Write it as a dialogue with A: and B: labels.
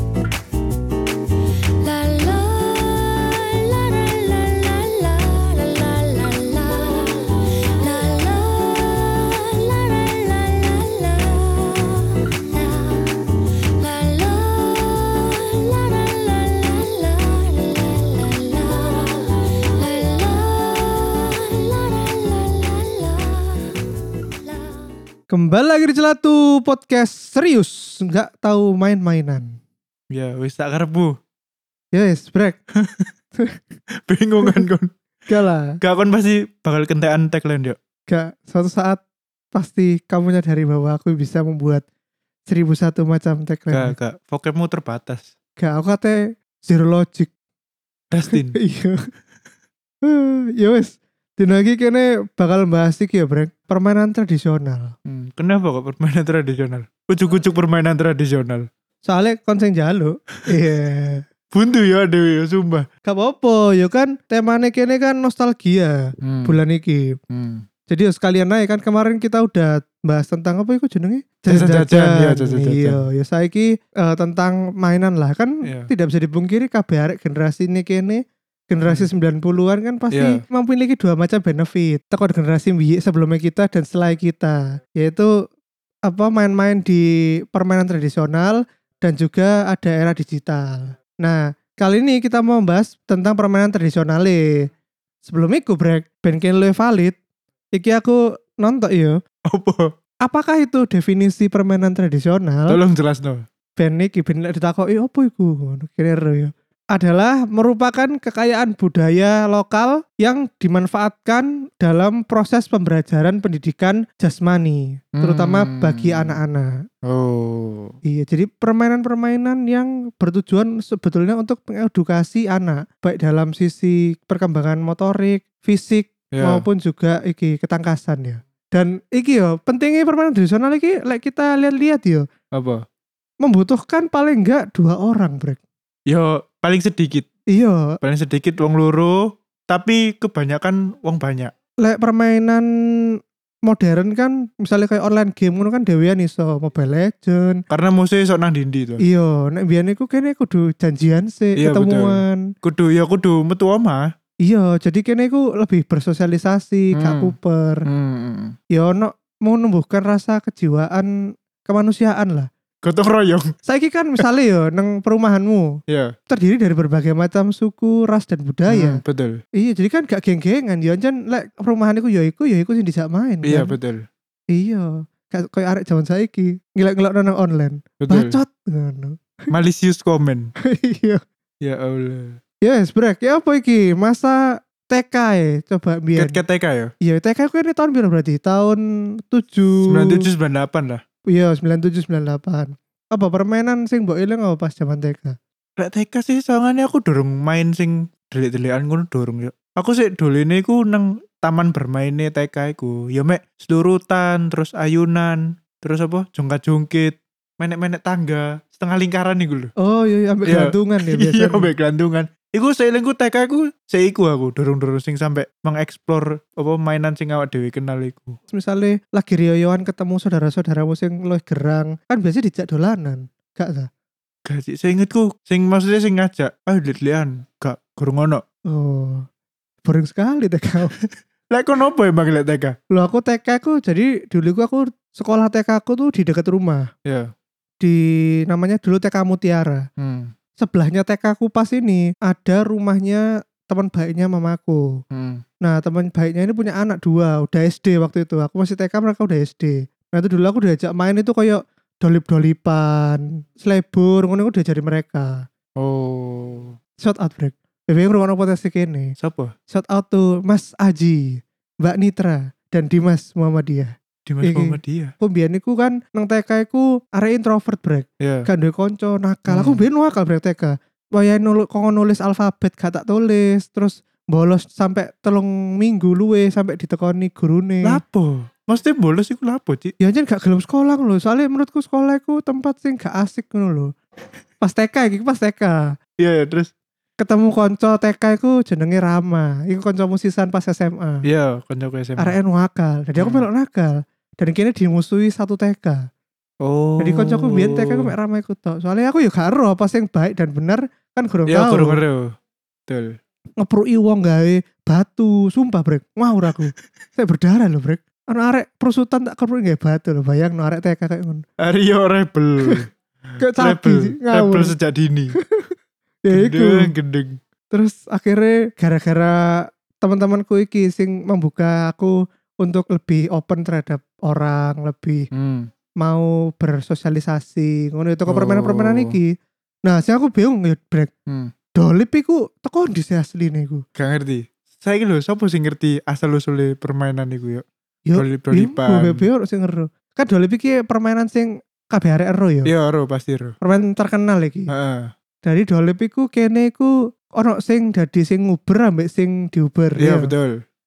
A: La la la la la la la la la la la. La la la la la la la la. La la la la la la la la la la. La la la la la la la.
B: Kembali lagi di Celatu Podcast serius, nggak tahu main-mainan.
C: Ya wis tak karbu.
B: Yes, break.
C: Bingung kan kon.
B: Gak lah,
C: Gak kon pasti bakal kentekan tagline yo.
B: gak. Suatu saat pasti kamu nyadari bahwa aku bisa membuat 1001 macam
C: Gak
B: tagline. Gak,
C: gak vocabmu terbatas.
B: aku katanya zero logic.
C: Dustin.
B: Iya. Eh, ya wes. Dino iki kene bakal bahas iki ya, Brek. Permainan tradisional.
C: Hmm, kenapa kok permainan tradisional? Ujuk-ujuk permainan tradisional.
B: Soalnya konsen jaluk. Iya.
C: Buntu ya Dewi, ya, sumpah.
B: Gak apa-apa, ya kan temanya kene kan nostalgia bulan iki.
C: Hmm.
B: Jadi ya sekalian naik kan kemarin kita udah bahas tentang apa itu jenenge?
C: Jajan-jajan, iya, jajan-jajan.
B: Iya, ya saiki eh, tentang mainan lah kan
C: Iya.
B: tidak bisa dipungkiri kabeh arek generasi ini kene generasi 90-an kan pasti
C: Iya.
B: mampu memiliki dua macam benefit. Teko generasi biye sebelumnya kita dan setelah kita, yaitu apa main-main di permainan tradisional dan juga ada era digital. Nah, kali ini kita mau membahas tentang permainan tradisional. Sebelum iku break, ben kene luwih valid Iki aku nonton yo.
C: Apa?
B: Apakah itu definisi permainan tradisional?
C: Tolong jelas no.
B: Ben iki ben lek ditakoki opo iku ngono kene ero yo. Adalah merupakan kekayaan budaya lokal yang dimanfaatkan dalam proses pembelajaran pendidikan jasmani, terutama
C: Hmm.
B: bagi anak-anak.
C: Oh.
B: Iya, jadi permainan-permainan yang bertujuan sebetulnya untuk mengedukasi anak, baik dalam sisi perkembangan motorik, fisik,
C: Ya.
B: maupun juga iki ketangkasan ya. Dan iki yo pentingnya permainan tradisional iki lek kita lihat-lihat yo
C: Apa?
B: membutuhkan paling enggak dua orang brek.
C: Yo Ya, paling sedikit,
B: Iya,
C: paling sedikit wong loro, tapi kebanyakan wong banyak.
B: lek permainan modern kan misalnya kayak online game ngono kan dewean iso Mobile Legend.
C: Karena musuhnya sok nang dindi tuh.
B: Iya, nek biyen iku kene kudu janjian sih
C: Iya, betul.
B: ketemuan.
C: Kudu ya kudu metu omah.
B: Iya, jadi kene iku lebih bersosialisasi, gak
C: Hmm.
B: kuper. Ya ono mau menumbuhkan rasa kejiwaan kemanusiaan lah.
C: Gotong royong.
B: Saiki kan misalnya yo neng perumahanmu
C: Ya.
B: terdiri dari berbagai macam suku, ras dan
C: Hmm,
B: budaya.
C: betul.
B: Iya, jadi kan gak geng-gengan ya anjen lek perumahan iku ya iku ya iku sing dijak main.
C: Iya
B: kan?
C: betul.
B: Iya. Gak koyo arek jaman saiki ngelak-ngelokno nang online.
C: Betul.
B: Bacot ngono.
C: Malicious comment.
B: Iya.
C: Ya Allah.
B: Yes, brek. Ya apa iki? Masa TK ya? coba biar.
C: Ket keteka ya.
B: Iya, TK ku ini tahun berapa berarti? Tahun 7.
C: 97 98 lah.
B: Iya, 97 98. Apa permainan sing mbok eling apa pas jaman TK?
C: Lek TK sih soalnya aku dorong main sing delik-delikan ngono dorong ya. Aku sih dolene iku nang taman bermainnya TK iku. Ya mek selurutan, terus ayunan, terus apa? Jongkat-jongkit, menek-menek tangga, setengah lingkaran iku lho.
B: Oh, iya, iya ambek
C: Iya.
B: gantungan ya
C: Iya,
B: biasanya.
C: mbek gelandungan. Iku seelingku TK ku seiku aku dorong-dorong sing sampe mengeksplor apa mainan sing awak dhewe kenal iku.
B: misalnya lagi riyoyoan ketemu saudara-saudaramu sing luwih gerang kan biasanya dijak dolanan gak ta
C: Gak sih, seingetku sing maksudnya sing ngajak, ayo lihat-lihan, gak kurang ono.
B: oh boring sekali TK
C: Lek kon opo emang lek TK?
B: lo aku TK ku jadi dulu ku aku sekolah TK aku tuh di dekat rumah
C: Ya.
B: di namanya dulu TK Mutiara
C: Hmm.
B: sebelahnya TK ku pas ini ada rumahnya teman baiknya mamaku
C: Hmm.
B: Nah teman baiknya ini punya anak dua Udah SD waktu itu Aku masih TK mereka udah SD Nah itu dulu aku diajak main itu kayak Dolip-dolipan Selebur Ngono aku diajari mereka
C: Oh.
B: Shout out break BBM ruang potensi kene
C: Siapa?
B: Shout out to Mas Aji Mbak Nitra Dan Dimas Muhammadiyah
C: Dimas
B: Iki.
C: Muhammadiyah.
B: Aku mbiyen iku kan Nang TK aku Area introvert break
C: Ya.
B: Gak duwe konco nakal Aku
C: Hmm.
B: mbiyen nakal break TK Waya nulis, nulis alfabet gak tak tulis Terus bolos sampai telung minggu luwe sampai ditekoni gurune.
C: Lapo? Maksudnya bolos iku lapo, Cik?
B: ya anjir gak gelem sekolah lho soalnya menurutku sekolah itu tempat sing gak asik ngono lho pas TK iki pas TK
C: Iya, ya, terus
B: ketemu konco TK ku jenenge Rama. Iku konco musisan pas SMA.
C: Iya, koncoku SMA.
B: Arek nakal. Jadi aku
C: Hmm.
B: melok nakal. Dan kini dimusuhi satu TK.
C: Oh.
B: Jadi koncoku biyen TK ku mek Rama iku tok. Soalnya aku ya gak ero apa sing baik dan bener kan gurung
C: Ya,
B: tau.
C: guru guru. Betul.
B: Ngepruki wong gawe batu. Sumpah, Brek. Ngawur aku. Saya berdarah loh, Brek. Ana arek perusutan tak kepruki gawe batu loh. Bayang arek TK kayak ngono.
C: Aryo rebel.
B: Kayak cabi
C: rebel.
B: sih, ngawur.
C: Rebel sejak dini.
B: Ya iku.
C: Gendeng, gendeng.
B: terus akhirnya gara-gara teman-temanku iki sing membuka aku untuk lebih open terhadap orang lebih
C: Hmm.
B: mau bersosialisasi ngono itu
C: Oh.
B: permainan-permainan iki nah saya aku bingung ya break
C: Hmm.
B: dolip iku teko di asli niku
C: Gak ngerti. Saya lho, siapa sih ngerti asal usulnya permainan itu yuk?
B: Yo,
C: Dolip-dolipan.
B: bebe sing ngero kan dolip iki permainan sing kabeh arek ero ya
C: Iya, Hmm. ro pasti ro.
B: permainan terkenal iki
C: Heeh.
B: dari dolip iku kene iku ono sing dadi sing nguber ambek sing diuber
C: Iya,
B: ya.
C: betul.